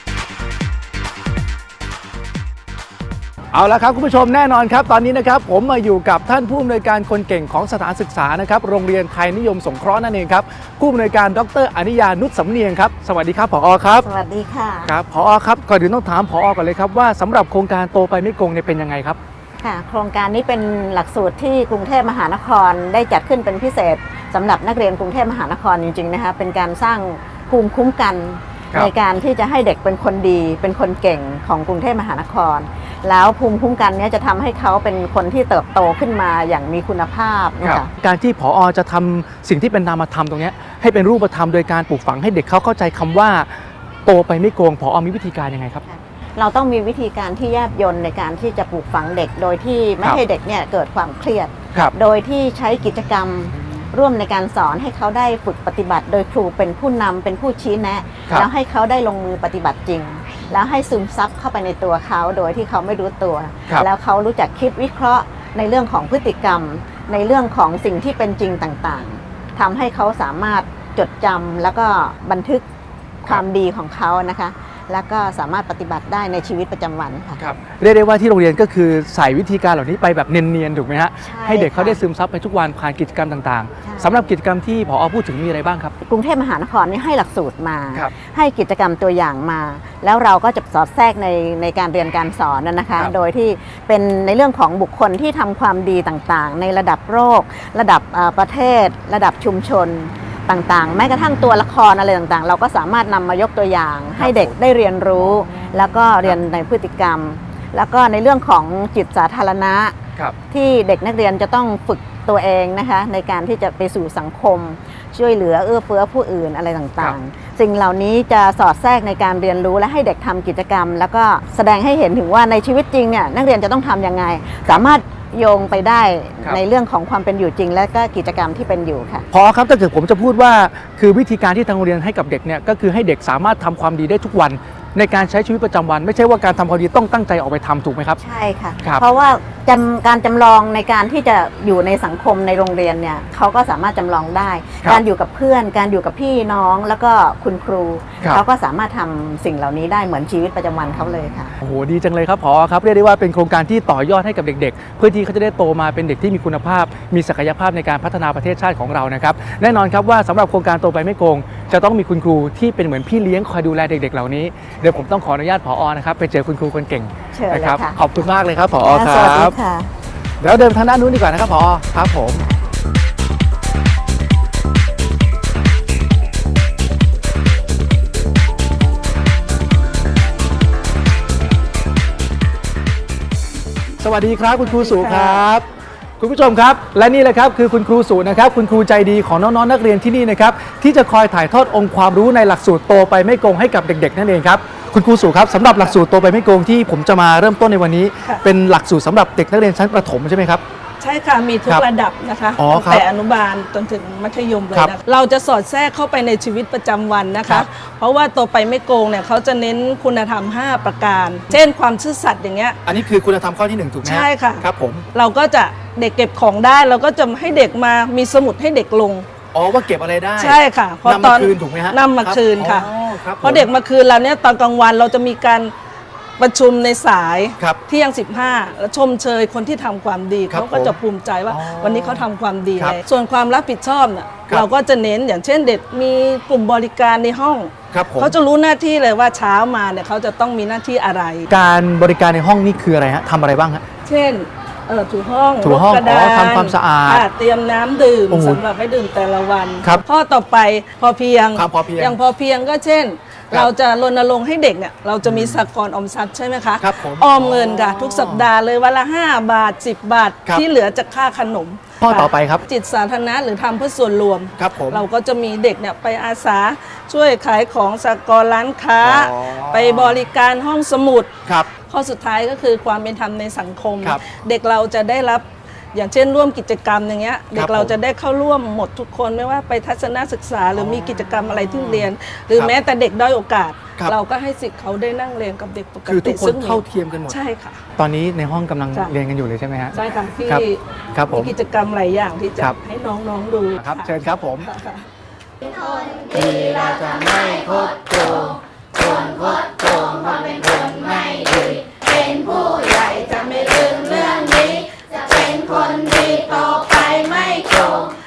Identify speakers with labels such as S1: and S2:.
S1: เอาละครับคุณผู้ชมแน่นอนครับตอนนี้นะครับผมมาอยู่กับท่านผู้อำนวยการคนเก่งของสถานศึกษานะครับโรงเรียนไทยนิยมสงเคราะห์นั่นเองครับผู้อำนวยการดรอนิยานุชสำเนียงครับสวัสดีครับผอครับ
S2: สวัสดีค่ะ
S1: ครับผอครับก่อนอื่นต้องถามผอก่อนเลยครับว่าสำหรับโครงการโตไปไม่โกงเนี่ยเป็นยังไงครับ
S2: ค่ะโครงการนี้เป็นหลักสูตรที่กรุงเทพมหานครได้จัดขึ้นเป็นพิเศษสำหรับนักเรียนกรุงเทพมหานครจริงๆนะคะเป็นการสร้างภูมิคุ้มกัน
S1: ครับ
S2: ในการที่จะให้เด็กเป็นคนดีเป็นคนเก่งของกรุงเทพมหานคร แล้วภูมิคุ้มกันเนี้จะทำให้เขาเป็นคนที่เติบโตขึ้นมาอย่างมีคุณภาพนะคะ
S1: การที่ผอจะทำสิ่งที่เป็นนามธรรมตรงเนี้ยให้เป็นรูปธรรมโดยการปลูกฝังให้เด็กเขาเข้าใจคำว่าโตไปไม่โกงผอมีวิธีการยังไงครับ
S2: เราต้องมีวิธีการที่แยบยลในการที่จะปลูกฝังเด็ก โดยที่ไม่
S1: ครับ
S2: ให้เด็กเนี่ยเกิดความเครียด
S1: ครับ
S2: โดยที่ใช้กิจกรรมร่วมในการสอนให้เขาได้ฝึกปฏิบัติ โดยครูเป็นผู้นำเป็นผู้ชี้แนะ
S1: ครับ
S2: แล้วให้เขาได้ลงมือปฏิบัติจริง แล้วให้ซึมซับเข้าไปในตัวเขาโดยที่เขาไม่รู้ตัว
S1: ครับ
S2: แล้วเขารู้จักคิดวิเคราะห์ในเรื่องของพฤติกรรม ในเรื่องของสิ่งที่เป็นจริงต่างๆทำให้เขาสามารถจดจำแล้วก็บันทึกความดีของเขานะคะ แล้วก็สามารถปฏิบัติได้ในชีวิตประจำวันค่ะ
S1: ครับเรียกได้ว่าที่โรงเรียนก็คือใส่วิธีการเหล่านี้ไปแบบเนียนๆถูกไหมฮะ
S2: ใช่
S1: ให้เด็กเขา
S2: ค่ะ
S1: ได้ซึมซับไปทุกวันผ่านกิจกรรมต่าง
S2: ใช่
S1: ๆสำหรับกิจกรรมที่ผอพูดถึงมีอะไรบ้างครับ
S2: กรุงเทพมหานครนี่ให้หลักสูตรมา
S1: ครับ
S2: ให้กิจกรรมตัวอย่างมา แล้วเราก็จะสอดแทรกในในการเรียนการสอนนะนะคะ
S1: ครับ
S2: โดยที่เป็นในเรื่องของบุคคลที่ทำความดีต่างๆ ในระดับโลกระดับเอ่อประเทศ ระดับชุมชน ต่างๆ แม้กระทั่งตัวละครอะไรต่างๆ เราก็สามารถนำมายกตัวอย่าง ให้เด็กได้เรียนรู้ แล้วก็เรียนในพฤติกรรม แล้วก็ในเรื่องของจิตสาธารณะ
S1: ครับ
S2: ที่เด็กนักเรียนจะต้องฝึกตัวเองนะคะในการที่จะไปสู่สังคม ช่วยเหลือเอื้อเฟื้อผู้อื่นอะไรต่างๆ สิ่งเหล่านี้จะสอดแทรกในการเรียนรู้และให้เด็กทำกิจกรรม แล้วก็แสดงให้เห็นถึงว่าในชีวิตจริงเนี่ยนักเรียนจะต้องทำยังไง สามารถ โยงไปได้
S1: ครับ
S2: ในเรื่องของความเป็นอยู่จริง และก็กิจกรรมที่เป็นอยู่ค่ะ
S1: พอครับถ้าเกิดผมจะพูดว่าคือวิธีการที่ทางโรงเรียนให้กับเด็กเนี่ยก็คือให้เด็กสามารถทำความดีได้ทุกวัน ในการใช้ชีวิตประจำวัน ไม่ใช่ว่าการทำความดีต้องตั้งใจออกไปทำถูกไหมครับ
S2: ใช่ค่ะ
S1: ครับ
S2: เพราะว่าจำการจำลองในการที่จะอยู่ในสังคมในโรงเรียนเนี่ยเขาก็สามารถจำลองได้
S1: ครับ
S2: การอยู่กับเพื่อน การอยู่กับพี่น้องแล้วก็คุณครู
S1: ครับ
S2: เขาก็สามารถทำสิ่งเหล่านี้ได้เหมือนชีวิตประจำวันเขาเลยค่ะ
S1: โอ้โหดีจังเลยครับพอครับเรียกได้ว่าเป็นโครงการที่ต่อยอดให้กับเด็ก ๆ เพื่อที่เขาจะได้โตมาเป็นเด็กที่มีคุณภาพ มีศักยภาพในการพัฒนาประเทศชาติของเรานะครับแน่นอนครับว่าสำหรับโครงการโตไปไม่โกง จะต้องมีคุณครูที่เป็นเหมือนพี่เลี้ยงคอยดูแลเด็ก ๆ เหล่านี้เดี๋ยวผมต้องขออนุญาตผอนะครับไปเจอคุณครูคนเก่ง
S2: เชิญเลย
S1: นะครับ
S2: ค่ะ
S1: ขอบคุณมากเลยครับผอค
S2: สวัสดี
S1: รับ
S2: ค่ะ
S1: เดี๋ยวเดินทางด้านนู้นดีกว่านะครับพอครับผม สวัสดีครับคุณครูสุครับ คุณผู้ชมครับ และนี่แหละครับคือคุณครูสุนะครับ คุณครูใจดีของน้องๆนักเรียนที่นี่นะครับ ที่จะคอยถ่ายทอดองค์ความรู้ในหลักสูตรโตไปไม่โกงให้กับเด็ก ๆ นั่นเองครับ คุณครูสุครับสำหรับหลักสูตรโตไปไม่โกงที่ผมจะมาเริ่มต้นในวันนี้
S3: ค่ะ
S1: เป็นหลักสูตรสำหรับเด็กนักเรียนชั้นประถมใช่ไหมครับ
S3: ใช่ค่ะ มีทุ
S1: ค
S3: ก
S1: รับ
S3: ระดับนะคะ
S1: อ๋อ
S3: ตั้ง
S1: ครับ
S3: แต่อนุบาลจนถึงมัธยมเลย
S1: ครับ
S3: นะเราจะสอดแทรกเข้าไปในชีวิตประจำวันนะ
S1: ครั
S3: คะ
S1: บ
S3: เพราะว่าตัวไปไม่โกงเนี่ยเขาจะเน้นคุณธรรม 5 ประการ เช่นความซื่อสัตย์อย่างเงี้ย
S1: อันนี้คือคุณธรรมข้อที่หนึ่งถูกไหมฮ
S3: ใช่ค่ะ
S1: ครับผม
S3: เราก็จะเด็กเก็บของได้ เราก็จะให้เด็กมามีสมุดให้เด็กลง
S1: อ๋อว่าเก็บอะไรได้
S3: ใช่ค่ะเพราะ
S1: นำ
S3: ต
S1: มา
S3: อน
S1: คืนถูกไหมฮะ
S3: นำมาคืนค่ะ
S1: อ๋อ ครับผม
S3: เพราะเด็กมาคืนเราเนี่ยตอนกลางวันเราจะมีการประชุมในสาย
S1: ครับ
S3: เที่ยง 15 แล้วชมเชยคนที่ทำความดี
S1: ครับ
S3: เขาก็จะภูมิใจว่า
S1: อ๋อ
S3: วันนี้เขาทำความดี
S1: ครับ
S3: เลยส่วนความรับผิดชอบเนี่ย
S1: ครับ
S3: เราก็จะเน้นอย่างเช่นเด็กมีกลุ่มบริการในห้อง
S1: ครับผม
S3: เขาจะรู้หน้าที่เลยว่าเช้ามาเนี่ยเขาจะต้องมีหน้าที่อะไร
S1: การบริการในห้องนี่คืออะไรฮะทำอะไรบ้างฮะ
S3: เช่น เออถูห้อง
S1: ถูห้อง
S3: ลบกระดา
S1: อ๋
S3: น
S1: อทำความสะอาด
S3: ค่ะเตรียมน้ำดื่ม
S1: โอ้โห
S3: สำหรับให้ดื่มแต่ละวัน
S1: ครับ
S3: ข้อต่อไปพอเพียง
S1: ความพอเพียง
S3: อย่างพอเพียงก็เช่นเราจะรณรงค์ให้เด็กเนี่ยเราจะมีสหกรณ์ออมทรัพย์ใช่ไหมคะ
S1: ครับผม
S3: ออมเงินค่ะ ทุกสัปดาห์เลยวันละ 5 บาท 10 บาท
S1: ครับ
S3: ที่เหลือจากค่าขนม
S1: ข้อต่อไปครับ
S3: จิตสาธารณะหรือทำเพื่อส่วนรวม
S1: ครับผม
S3: เราก็จะมีเด็กเนี่ยไปอาสาช่วยขายของสหกรณ์ร้านค้า
S1: อ๋อ
S3: ไปบริการห้องสมุด
S1: ครับ
S3: ข้อสุดท้ายก็คือความเป็นธรรมในสังคม
S1: ครับ
S3: เด็กเราจะได้รับอย่างเช่นร่วมกิจกรรมอย่างเงี้ยเด็กเรา
S1: ผม
S3: จะได้เข้าร่วมหมดทุกคนไม่ว่าไปทัศนศึกษาหรือมีกิจกรรมอะไรที่เรียน หรือ
S1: ครับ
S3: แม้แต่เด็กด้อยโอกาส
S1: ครับ
S3: เราก็ให้สิทธิ์เขาได้นั่งเรียนกับเด็กปกติ
S1: คือทุกคน
S3: ซึ่ง
S1: เท่าเทียมกันหมด
S3: ใช่ค่ะ
S1: ตอนนี้ในห้องกำลัง
S3: จ้ะ
S1: เรียนกันอยู่เลยใช่ไหมฮะ
S3: ใช่ค่ะที่
S1: ครับครับผม
S3: มีกิจกรรมหลายอย่างที่จะ
S1: ครับ
S3: ให้น้องๆดู
S1: ครับะเชิญครับผม
S3: ค่ะ
S1: โงดโกงเพาะเป็นคนไม่ดี เป็น
S3: ผู้ใหญ่จะไม่ลืมเรื่อง
S1: นี้
S3: จะเป็นคนดีต่อไปไม่โกง